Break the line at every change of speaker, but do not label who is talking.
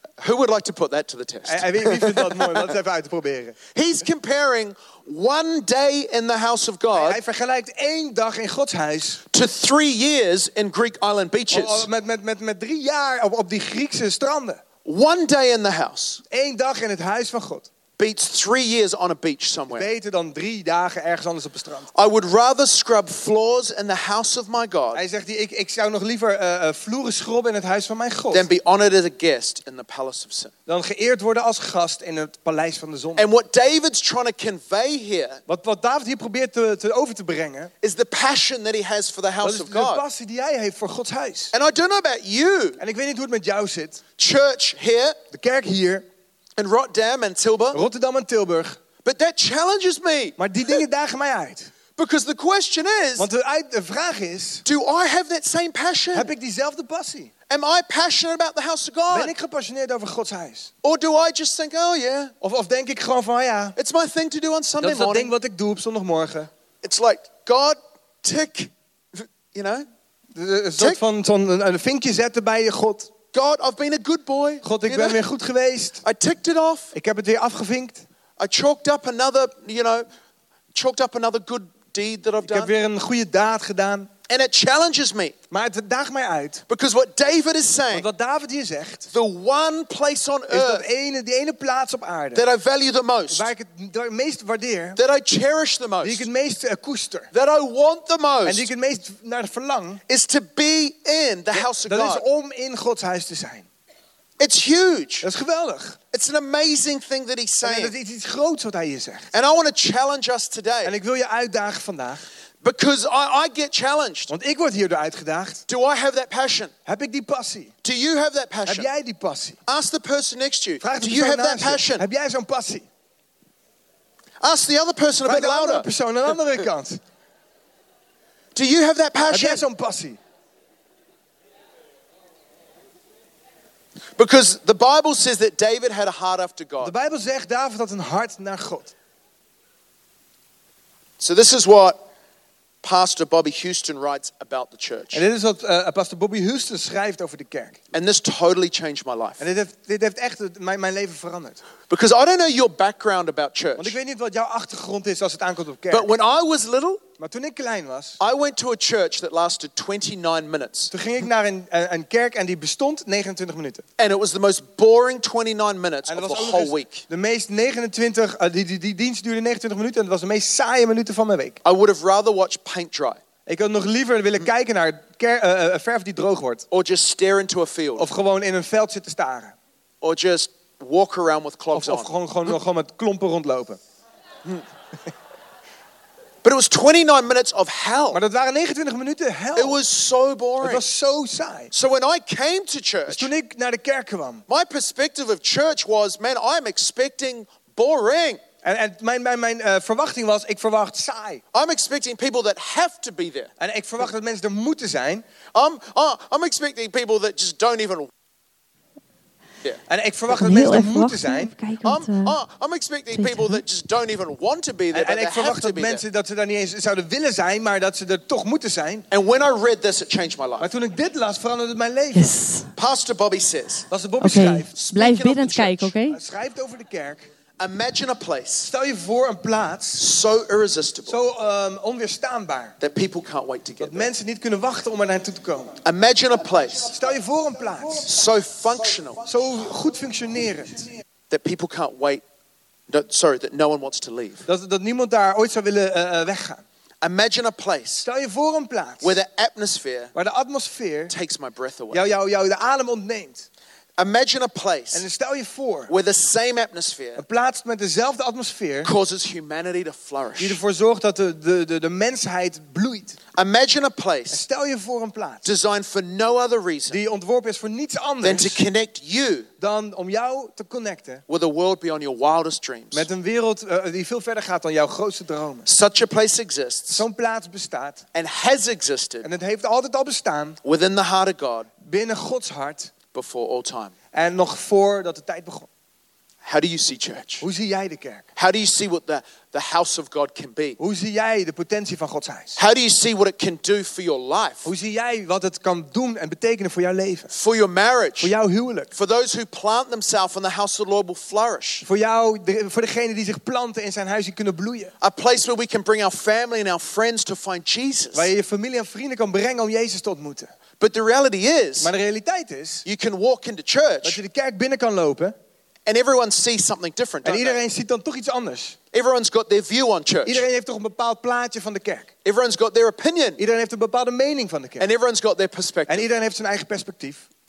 Who would like to put that to the test?
En, en wie, wie vindt dat mooi? om Dat eens even uit te proberen.
He's comparing one day in the house of God
Hij vergelijkt één dag in Gods huis
to three years in Greek island
o- o-
beaches.
met, met, met, met drie jaar op, op die Griekse stranden.
One day in the house
Eén dag in het huis van God.
beats three years on a beach somewhere.
Beter dan drie dagen ergens anders op het strand.
I would rather scrub floors in the house of my God
Hij zegt, ik, ik zou nog liever eh, eh, vloeren schrobben in het huis van mijn God.
than be honored as a guest in the palace of sin.
Dan geëerd worden als gast in het paleis van de zon.
And what David's trying to convey here
Wat, wat David hier probeert te, te over te brengen,
is the passion that he has for the
dat is
house
de
of God.
passie die hij heeft voor Gods huis.
And I don't know about you,
En ik weet niet hoe het met jou zit.
church here
De kerk hier,
in Rotterdam and Tilburg,
Rotterdam en Tilburg.
but that challenges me
Maar die dingen dagen mij uit.
because the question is
Want de, uit, de vraag is,
do I have that same passion?
heb ik diezelfde passie?
Am I passionate about the house of
Ben
God?
ik gepassioneerd over Gods huis?
Or do I just think, oh yeah,
Of, of denk ik gewoon van, ja,
it's my thing to do on
dat
Sunday
is dat ding
morning?
wat ik doe op zondagmorgen.
It's like, God, tick, you know,
Een soort eh, van zo'n- eh, een, een vinkje zetten bij je God.
God, I've been a good boy.
God, ik
you
ben
know?
weer goed geweest.
I ticked it off.
Ik heb het weer afgevinkt.
I chalked up another, you know, chalked up another good deed that I've
Ik heb
done.
weer een goede daad gedaan.
And it challenges me
Maar het daagt mij uit.
because what David
Want
is saying,
wat David hier zegt,
the one place on
is dat
earth
ene, die ene plaats op aarde...
that I value the most,
waar ik het waar ik het meest waardeer,
that I cherish the
die ik
most,
het meest eh, koester...
that I want the
en die ik
most,
het meest naar verlang...
is to be in the house of
dat
God.
is om in Gods huis te zijn.
It's huge.
Dat is geweldig.
It's an amazing thing that he's
En dat
saying.
is iets groots wat hij hier zegt.
And I want to challenge us
En
today
ik wil je uitdagen vandaag.
because I, I get challenged.
Want ik word hierdoor uitgedaagd.
Do I have that passion?
Heb ik die passie?
Do you have that
Heb
passion?
jij die passie?
Ask the person next to you.
Vraag de
Do you
persoon
have that
naast je,
passion?
Heb jij zo'n passie?
Ask the other person a
Vraag
bit
de andere
louder.
persoon aan de andere kant.
Do you have that
Heb jij
passion?
zo'n passie?
Because the Bible says that David had a heart after
De
God.
Bijbel zegt, David had een hart naar God.
So this is what Pastor Bobby Houston writes about the church.
En dit is wat eh, pastor Bobby Houston schrijft over de kerk.
And this totally changed my life.
En dit heeft, dit heeft echt het- mijn, mijn leven veranderd.
Because I don't know your background about
Want ik
church.
weet niet wat jouw achtergrond is als het aankomt op
But
kerk.
when I was little,
Maar toen ik klein was,
I went to a church that lasted 29 minutes.
toen ging ik naar een, eh, een, een kerk en die bestond 29 minuten.
And it was the most boring 29 minutes
En
of
dat
the
was ook nog
whole
eens
week.
de meest 29, eh, die, die, die dienst duurde 29 minuten en het was de meest saaie minuten van mijn week.
I would have rather watched paint dry
Ik had nog liever willen kijken naar ker- eh, eh, verf die droog wordt.
or just stare into a field
Of gewoon in een veld zitten staren.
or just walk around with
Of,
clogs
of
on.
gewoon, gewoon, gewoon met klompen rondlopen.
But it was 29 minutes of hell.
Maar dat waren 29 minuten hel.
It was so
Het
boring.
was zo saai.
So when I came to
Dus
church,
toen ik naar de kerk kwam.
my perspective of church was, man, I'm expecting boring.
En, en mijn, mijn, mijn eh, verwachting was, ik verwacht saai.
I'm expecting people that have to be there.
En ik verwacht dat mensen er moeten zijn.
I'm, uh, I'm expecting people that just don't even.
En ik verwacht dat
Heel
mensen er
even
moeten
wachten,
zijn.
even kijken
I'm,
wat... eh,
uh, I'm expecting people that just don't even want to be there.
En,
But
en
they
ik
have
verwacht
to
dat
be there.
mensen dat ze daar niet eens zouden willen zijn, maar dat ze er toch moeten zijn.
And when I read this, it changed my
Maar
life.
toen ik dit las, veranderde het mijn leven.
Yes.
Pastor Bobby says,
Als de Bobby
Oké,
schrijft,
blijf
of the
binnen kijken, oké?
hij schrijft over de kerk.
Imagine a place
Stel je voor een plaats
so irresistible
zo ehm, onweerstaanbaar.
that people can't wait to
Dat
get there.
mensen niet kunnen wachten om er naartoe te komen.
Imagine a place
Stel je voor een plaats
so functional
zo goed functionerend.
that people can't wait. No, sorry, that no one wants to leave.
Dat, dat niemand daar ooit zou willen eh, eh, weggaan.
Imagine a place
Stel je voor een plaats
where the atmosphere
waar de atmosfeer
takes my breath away.
jou, jou, jou de adem ontneemt.
Imagine a
En dan
place
stel je voor
where the same atmosphere
een plaats met dezelfde atmosfeer
causes humanity to
die
flourish.
ervoor zorgt dat de, de, de, de mensheid bloeit.
Imagine a
En
place
stel je voor een plaats
designed for no other reason
die ontworpen is voor niets
than to
anders
connect you
dan om jou te connecten
with a world beyond your wildest dreams.
met een wereld eh, die veel verder gaat dan jouw grootste dromen.
Such a place exists
Zo'n plaats bestaat
and has
en
existed
het heeft altijd al bestaan
within the heart of God
binnen Gods hart
before all time.
en nog voordat de tijd begon.
How do you see church?
Hoe zie jij de kerk?
How do you see what the, the house of God can be?
Hoe zie jij de potentie van Gods huis?
How do you see what it can do for your life,
Hoe zie jij wat het kan doen en betekenen voor jouw leven?
for your marriage?
Voor jouw huwelijk?
For those who plant themselves in the house of the Lord will flourish.
Voor jou, de- voor degene die zich planten en zijn huis die kunnen bloeien.
A place where we can bring our family and our friends to find Jesus.
Waar je je familie en vrienden kan brengen om Jezus te ontmoeten.
But the reality is,
Maar de realiteit is
you can walk into
dat je
church
de kerk binnen kan lopen
and everyone sees something different.
en
Don't they?
iedereen ziet dan toch iets anders.
Everyone's got their view on church.
Iedereen heeft toch een bepaald plaatje van de kerk.
Everyone's got their opinion.
Iedereen heeft een bepaalde mening van de kerk.
And everyone's got their
En
perspective.
iedereen heeft zijn eigen perspectief.